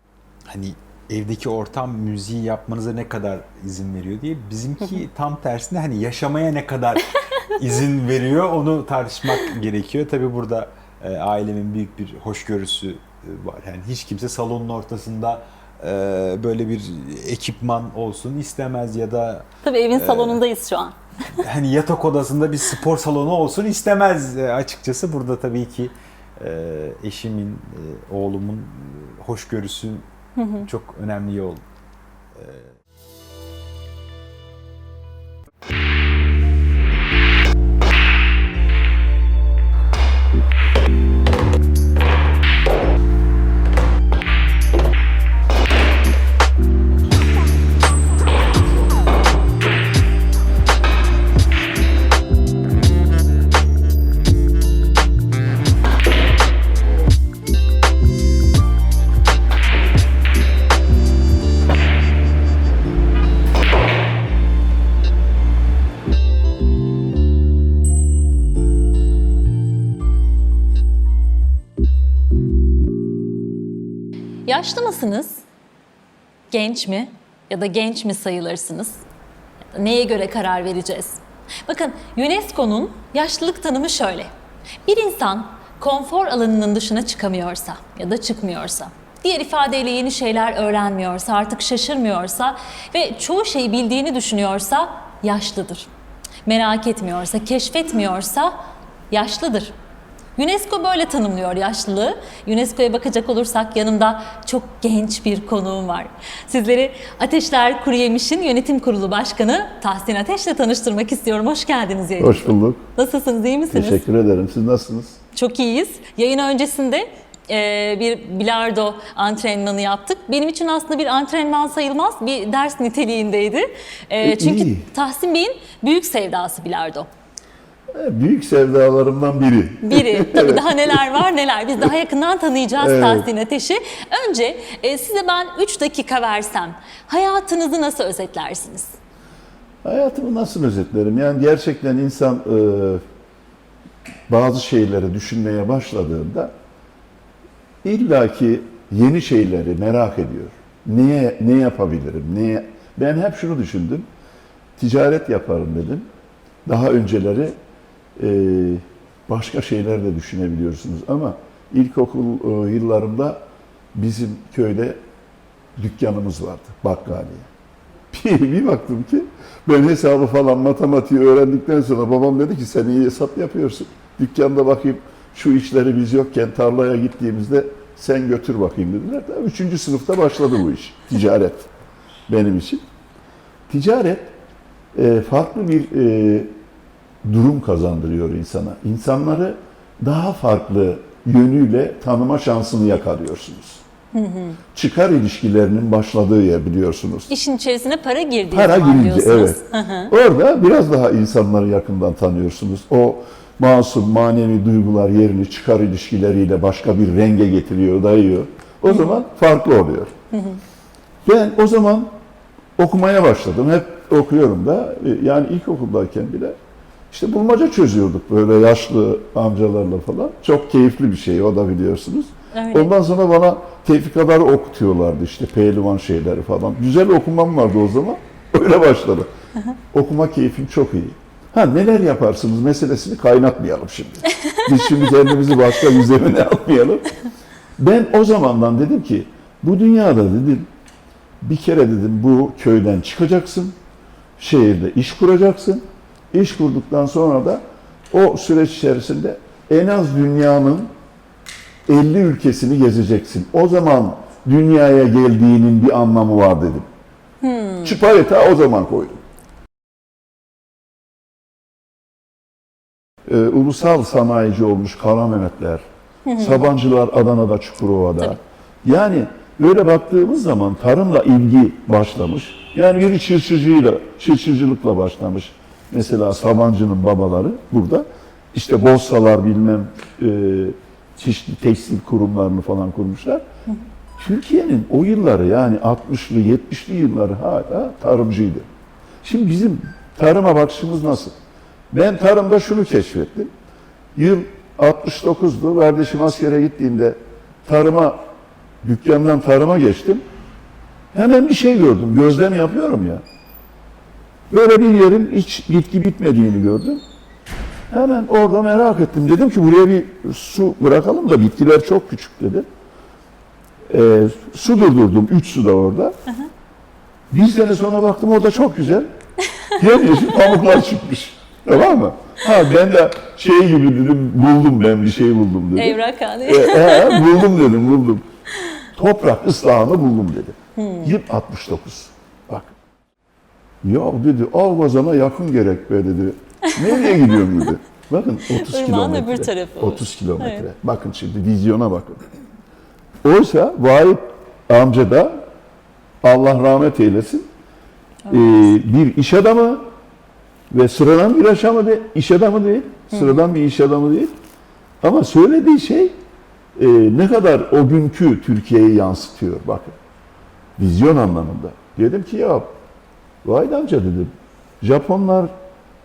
Hani evdeki ortam müziği yapmanıza ne kadar izin veriyor diye bizimki tam tersine hani yaşamaya ne kadar izin veriyor onu tartışmak gerekiyor. Tabi burada e, ailemin büyük bir hoşgörüsü e, var. Yani hiç kimse salonun ortasında e, böyle bir ekipman olsun istemez ya da Tabii evin salonundayız şu an. hani yatak odasında bir spor salonu olsun istemez e, açıkçası. Burada tabii ki e, eşimin, e, oğlumun e, hoşgörüsü çok önemli yol. Yaşlı mısınız? Genç mi? Ya da genç mi sayılırsınız? Neye göre karar vereceğiz? Bakın UNESCO'nun yaşlılık tanımı şöyle. Bir insan konfor alanının dışına çıkamıyorsa ya da çıkmıyorsa, diğer ifadeyle yeni şeyler öğrenmiyorsa, artık şaşırmıyorsa ve çoğu şeyi bildiğini düşünüyorsa yaşlıdır. Merak etmiyorsa, keşfetmiyorsa yaşlıdır. UNESCO böyle tanımlıyor yaşlılığı. UNESCO'ya bakacak olursak yanımda çok genç bir konuğum var. Sizleri Ateşler Kuru Yemiş'in yönetim kurulu başkanı Tahsin Ateş'le tanıştırmak istiyorum. Hoş geldiniz yayına. Hoş bulduk. Nasılsınız, iyi misiniz? Teşekkür ederim. Siz nasılsınız? Çok iyiyiz. Yayın öncesinde e, bir bilardo antrenmanı yaptık. Benim için aslında bir antrenman sayılmaz, bir ders niteliğindeydi. E, E, çünkü iyi. Tahsin Bey'in büyük sevdası bilardo. E, Büyük sevdalarımdan biri. Biri. Tabii daha neler var neler. Biz daha yakından tanıyacağız Evet. Tahsin Ateş'i. Önce e, size ben 3 dakika versem hayatınızı nasıl özetlersiniz? Hayatımı nasıl özetlerim? Yani gerçekten insan e, bazı şeyleri düşünmeye başladığında illaki yeni şeyleri merak ediyor. Neye ne yapabilirim? Neye Ben hep şunu düşündüm. Ticaret yaparım dedim. Daha önceleri başka şeyler de düşünebiliyorsunuz ama ilkokul e, yıllarımda bizim köyde dükkanımız vardı bakkaliye. Bir, bir baktım ki ben hesabı falan matematiği öğrendikten sonra babam dedi ki sen iyi hesap yapıyorsun. Dükkanda bakayım şu işleri biz yokken tarlaya gittiğimizde sen götür bakayım dediler. Tabii Üçüncü sınıfta başladı bu iş. Ticaret benim için. Ticaret e, farklı bir e, durum kazandırıyor insana. İnsanları daha farklı yönüyle tanıma şansını yakalıyorsunuz. Çıkar ilişkilerinin başladığı yer biliyorsunuz. İşin içerisine para girdiği Para zaman girince diyorsunuz. evet. Orada biraz daha insanları yakından tanıyorsunuz. O masum manevi duygular yerini çıkar ilişkileriyle başka bir renge getiriyor, dayıyor. O zaman farklı oluyor. Ben o zaman okumaya başladım. Hep okuyorum da. Yani ilkokuldayken bile işte bulmaca çözüyorduk böyle yaşlı amcalarla falan. Çok keyifli bir şey o da biliyorsunuz. Öyle. Ondan sonra bana tefrikaları okutuyorlardı işte pehlivan şeyleri falan. Güzel okumam vardı o zaman. Öyle başladı. Okuma keyfim çok iyi. Ha neler yaparsınız meselesini kaynatmayalım şimdi. Biz şimdi kendimizi başka bir zemine atmayalım. Ben o zamandan dedim ki bu dünyada dedim bir kere dedim bu köyden çıkacaksın. Şehirde iş kuracaksın. İş kurduktan sonra da o süreç içerisinde en az dünyanın 50 ülkesini gezeceksin. O zaman dünyaya geldiğinin bir anlamı var dedim. Çıpayı ta o zaman koydum. e, ulusal sanayici olmuş Kara Mehmetler, Sabancılar Adana'da, Çukurova'da. Yani böyle baktığımız zaman tarımla ilgi başlamış. Yani biri çırçıcıyla, çırçıcılıkla başlamış. Mesela Sabancı'nın babaları burada. İşte Bossalar bilmem e, çeşitli tekstil kurumlarını falan kurmuşlar. Türkiye'nin o yılları yani 60'lı 70'li yılları hala tarımcıydı. Şimdi bizim tarıma bakışımız nasıl? Ben tarımda şunu keşfettim. Yıl 69'du. Kardeşim askere gittiğimde tarıma, dükkandan tarıma geçtim. Hemen bir şey gördüm. Gözlem yapıyorum ya. Böyle bir yerin hiç bitki bitmediğini gördüm. Hemen orada merak ettim. Dedim ki buraya bir su bırakalım da bitkiler çok küçük dedim. Ee, su durdurdum. Üç su da orada. Bir sene sonra baktım orada çok güzel. Yemyeşil pamuklar çıkmış. Tamam mı? Ha ben de şey gibi dedim buldum ben bir şey buldum dedim. Evrakhane. E, e, buldum dedim buldum. Toprak ıslahını buldum dedi. Yıl 69. Ya dedi Alvazan'a yakın gerek be dedi. Nereye gidiyorum dedi. Bakın 30 Irmağın kilometre. öbür tarafı. 30 kilometre. Evet. Bakın şimdi vizyona bakın. Oysa Vahip amca da Allah rahmet eylesin e, bir iş adamı ve sıradan bir yaşamı de, iş adamı değil. Sıradan bir iş adamı değil. Ama söylediği şey e, ne kadar o günkü Türkiye'yi yansıtıyor bakın. Vizyon anlamında. Dedim ki ya Vahit amca dedim. Japonlar